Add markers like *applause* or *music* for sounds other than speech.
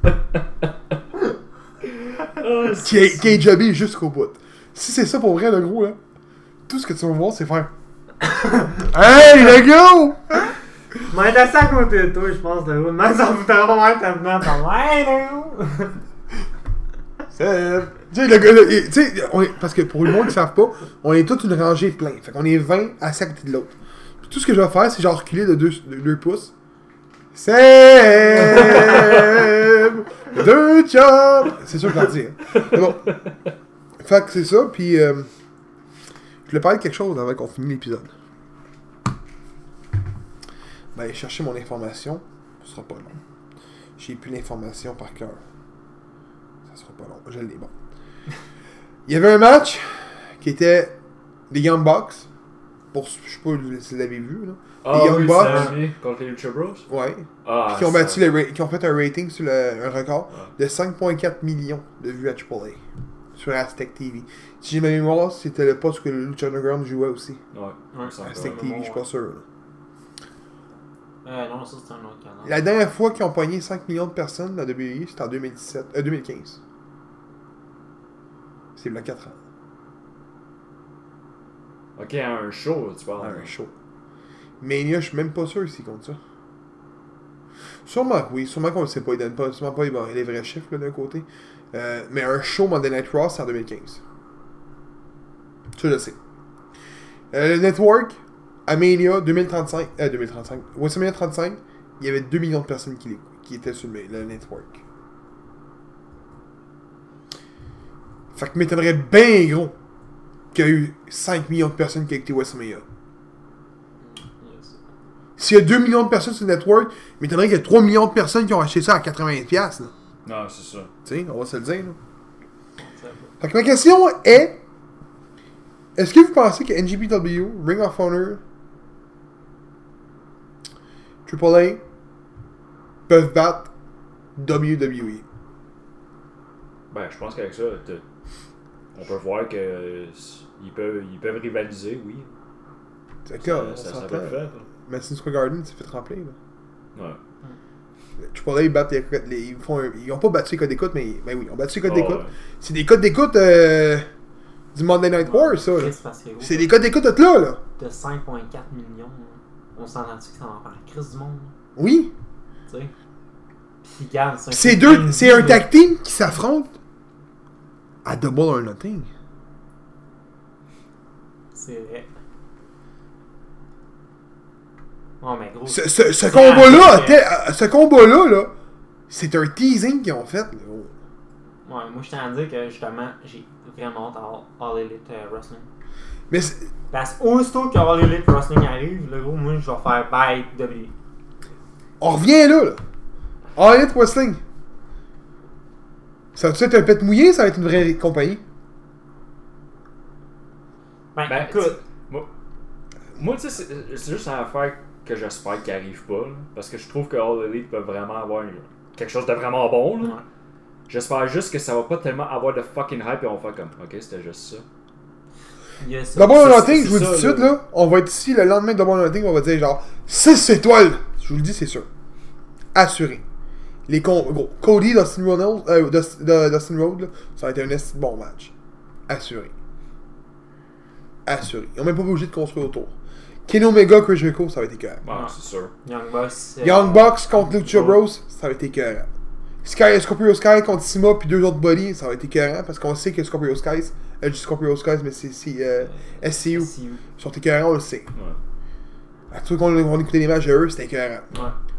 Qui est, qui est jobé jusqu'au bout. Si c'est ça pour vrai, le gros, là, tout ce que tu vas voir, c'est faire. *laughs* hey, le go! Mais assis à côté de toi, je pense, le gros. Même ça vous voudrait pas mal ta venant, comme, ouais, le gros. C'est- Tu sais, parce que pour le monde qui ne savent pas, on est toute une rangée plein. Fait qu'on est 20 assis à côté de l'autre. Tout ce que je vais faire, c'est genre reculer de 2 de deux pouces. C'est deux chums! C'est sûr que je dit. hein. Mais bon. Fait que c'est ça, puis euh, je voulais parler de quelque chose avant qu'on finisse l'épisode. Ben, chercher mon information, ce sera pas long. J'ai plus l'information par cœur. Ça sera pas long. Je l'ai, bon. Il y avait un match qui était des Young Bucks. Pour, je sais pas si vous l'avez vu, là. Ah, Les Young oui, Bucks. contre les Lucha Bros. Ouais. Ah, qui ont, battu le ra- qui ont fait un rating sur le, un record de 5,4 millions de vues à AAA sur Aztec TV. Si j'ai ma mémoire, c'était le poste que le Lucha Underground jouait aussi. Ouais, Aztec. TV, je suis pas sûr. là. Euh, non, ça c'est un autre canal. La dernière fois qu'ils ont pogné 5 millions de personnes, la WWE, c'était en 2017, euh, 2015. C'est il y a 4 ans. Ok, un show, tu parles. Un show. Mania, je suis même pas sûr s'ils comptent ça. Sûrement que oui, sûrement qu'on le sait pas, ils donnent pas, sûrement pas les, les vrais chiffres là, d'un côté. Euh, mais un show Monday Night Raw, c'est en 2015. Ça, je le sais. Euh, le Network, à Mania 2035, euh, 2035, WrestleMania 35, il y avait 2 millions de personnes qui, étaient sur le, le Network. Fait que m'étonnerait bien gros qu'il y a eu 5 millions de personnes qui ont écouté WrestleMania. S'il y a 2 millions de personnes sur le network, m'étonnerait qu'il y a 3 millions de personnes qui ont acheté ça à 80$. piastres, là. Non, c'est ça. Tu sais, on va se le dire. Là. Fait que ma question est est-ce que vous pensez que NGPW, Ring of Honor, AAA peuvent battre? WWE Ben, je pense qu'avec ça, on peut voir que euh, ils peuvent, ils peuvent rivaliser, oui. C'est Ça, ça, ça peut faire. Madison Square Garden s'est fait remplir. Là. Ouais. AAA, ils battent les, codes- les- ils, font un- ils ont pas battu les codes d'écoute, mais ben oui, ils ont battu les codes Ah, d'écoute. ouais. C'est des codes d'écoute euh, du Monday Night War, ça. que, gros, C'est des codes d'écoute de là, là. de 5.4 millions, là, on s'entend-tu que ça va faire Chris du monde, Oui. tu sais? Puis regarde, c'est un deux, c'est un tag team qui s'affronte à Double or Nothing. C'est vrai. Oh, mais gros. Ce, ce, combat-là, euh, ce combat-là, là, c'est un teasing qu'ils ont fait. Là. Ouais, moi je tiens à dire que justement, j'ai vraiment hâte à All Elite euh, Wrestling. Mais c'est- Parce qu'aussitôt que All Elite Wrestling arrive, le gros, moi je vais faire bye WWE. on revient là. là. All Elite Wrestling. Ça va être un pet mouillé, ça va être une vraie compagnie. Ben, Ben, écoute, Moi, moi tu sais, c'est- c'est juste une affaire que j'espère qu'il arrive pas. là, parce que je trouve que All Elite peut vraiment avoir une- quelque chose de vraiment bon. là. Ouais. J'espère juste que ça va pas tellement avoir de fucking hype et on va faire comme, ok, c'était juste ça. Il y a ça. Double or c'est- Nothing, c'est je vous le dis tout de suite, là. on va être ici le lendemain de Double or Nothing, on va dire genre 6 étoiles. Je vous le dis, c'est sûr. Assuré. Les con gros, Cody, Dustin Ronald, euh, Dustin Road, là, ça va être un bon match. Assuré. Assuré. Ils ont même pas obligé de construire autour. Kenny Omega, Chris Jericho, ça va être écœurant. Bon, Ouais. c'est sûr. Young Boss. euh, Young Bucks contre Lucha Ouais. Bros, ça va être écœurant. Sky, Scorpio Sky contre Sima puis deux autres bodies, ça va être écœurant parce qu'on sait que Scorpio Skies, euh, je dis Scorpio Skies, mais c'est euh, SCU. SCU. Ils sont écœurants, on le sait. Ouais. À tous qu'on on écoutait les matchs de eux, c'était écœurant. Ouais.